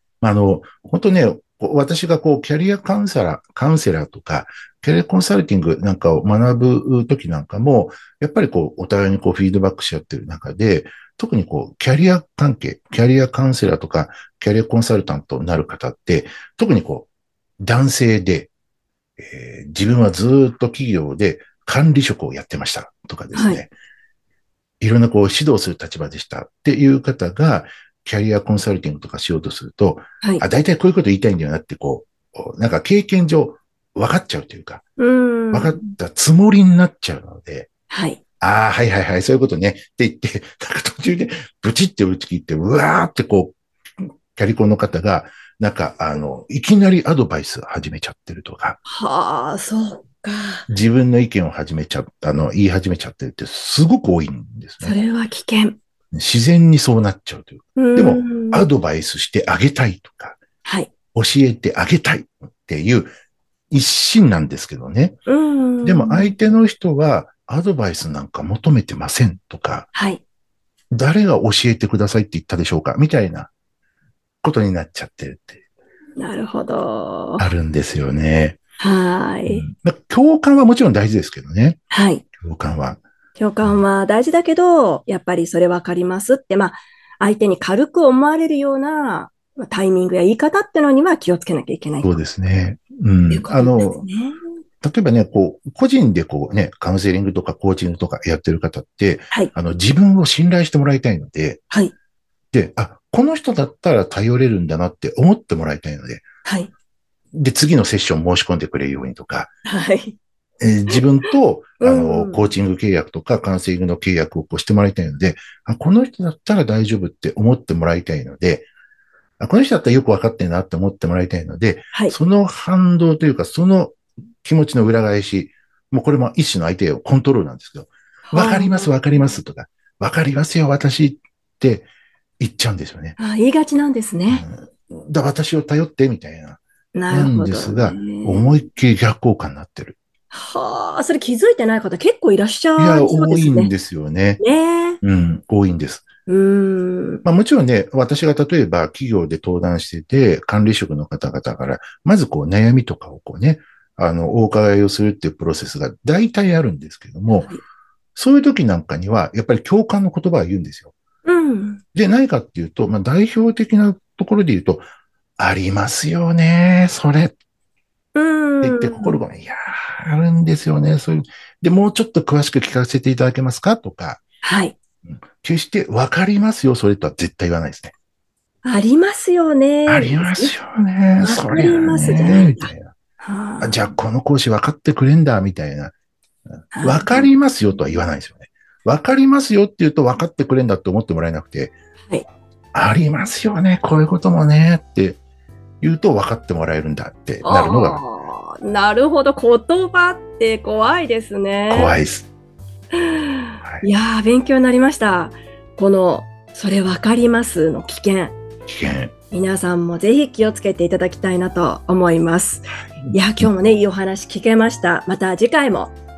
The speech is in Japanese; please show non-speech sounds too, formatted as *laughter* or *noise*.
まああの、本当ね、こう私がこう、キャリアカウンセラー、カウンセラーとか、キャリアコンサルティングなんかを学ぶ時なんかも、やっぱりこう、お互いにこう、フィードバックし合ってる中で、特にこう、キャリア関係、キャリアカウンセラーとか、キャリアコンサルタントになる方って、特にこう、男性で、えー自分はずーっと企業で管理職をやってましたとかですね、、はいろんなこう、指導する立場でしたっていう方が、キャリアコンサルティングとかしようとすると、はい。あ、大体こういうこと言いたいんだよなって、こう、なんか経験上分かっちゃうというか、うーん。分かったつもりになっちゃうので、はい。ああ、はいはいはい、そういうことねって言って、 *laughs* なんか途中でブチって打ち切って、うわーってこう、キャリコンの方が、なんか、あの、いきなりアドバイス始めちゃってるとか、はあ、そっか。自分の意見を始めちゃっあの、言い始めちゃってるってすごく多いんですそね。れは危険。自然にそうなっちゃうというか、ででも、アドバイスしてあげたいとか、はい。教えてあげたいっていう一心なんですけどね。うーん。でも相手の人はアドバイスなんか求めてませんとか、はい。誰が教えてくださいって言ったでしょうかみたいなことになっちゃってるってなるほど。あるんですよね。はーうい。んだから共感はもちろん大事ですけどね。はい。共感は。共感は大事だけど、やっぱりそれわかりますって、まあ、相手に軽く思われるようなまあタイミングや言い方ってのには気をつけなきゃいけないそうとですね。うんいう。こあとでのす、ね。例えばね、こう、個人でこうね、カウンセリングとかコーチングとかやってる方って、はいあの、自分を信頼してもらいたいので、はい。で、あ、この人だったら頼れるんだなって思ってもらいたいので、はい。で、次のセッション申し込んでくれるようにとか、はい。えー自分と、あうんの、コーチング契約とか、カウンセリングの契約をこうしてもらいたいので、あ、この人だったら大丈夫って思ってもらいたいので、あ、この人だったらよくわかってんなって思ってもらいたいので、はい。その反動というか、その気持ちの裏返し、もうこれも一種の相手をコントロールなんですけど、わかります、わ。わかりますとか、わかりますよ、私って言っちゃうんですよね。あ言いがちなんですね。うんだ私を頼って、みたいな。なるほど、ね。なんですが思いっきり逆効果になってる。はあ、それ気づいてない方結構いらっしゃいや、るそう多ですいんね。ですよね。ねえ。うん、多いんです。うーん。まあもちろんね、私が例えば企業で登壇してて、管理職の方々から、まずこう悩みとかをこうね、あの、お伺いをするっていうプロセスが大体あるんですけども、そういう時なんかには、やっぱり共感の言葉を言うんですよ。うん。で、何かっていうと、まあ代表的なところで言うと、ありますよね、それうん。って言って、心が、いやー、あるんですよね。そういう。で、もうちょっと詳しく聞かせていただけますかとか、はい。決してわかりますよ、それとは絶対言わないですね。ありますよね。ありますよね、わそかれりはますね、ねみたいな。はあじゃあ、この講師分かってくれんだ、みたいな。あわかりますよとは言わないですよね。わかりますよって言うと分かってくれんだって思ってもらえなくて、はいありますよね、こういうこともね、って言うと分かってもらえるんだってなるのがあーなるほど言葉って怖いですね怖い、いです。はいやー勉強になりましたこの、それわかりますの危険。危険。皆さんもぜひ気をつけていただきたいなと思います。いや、今日もね、いいお話聞けました。また次回も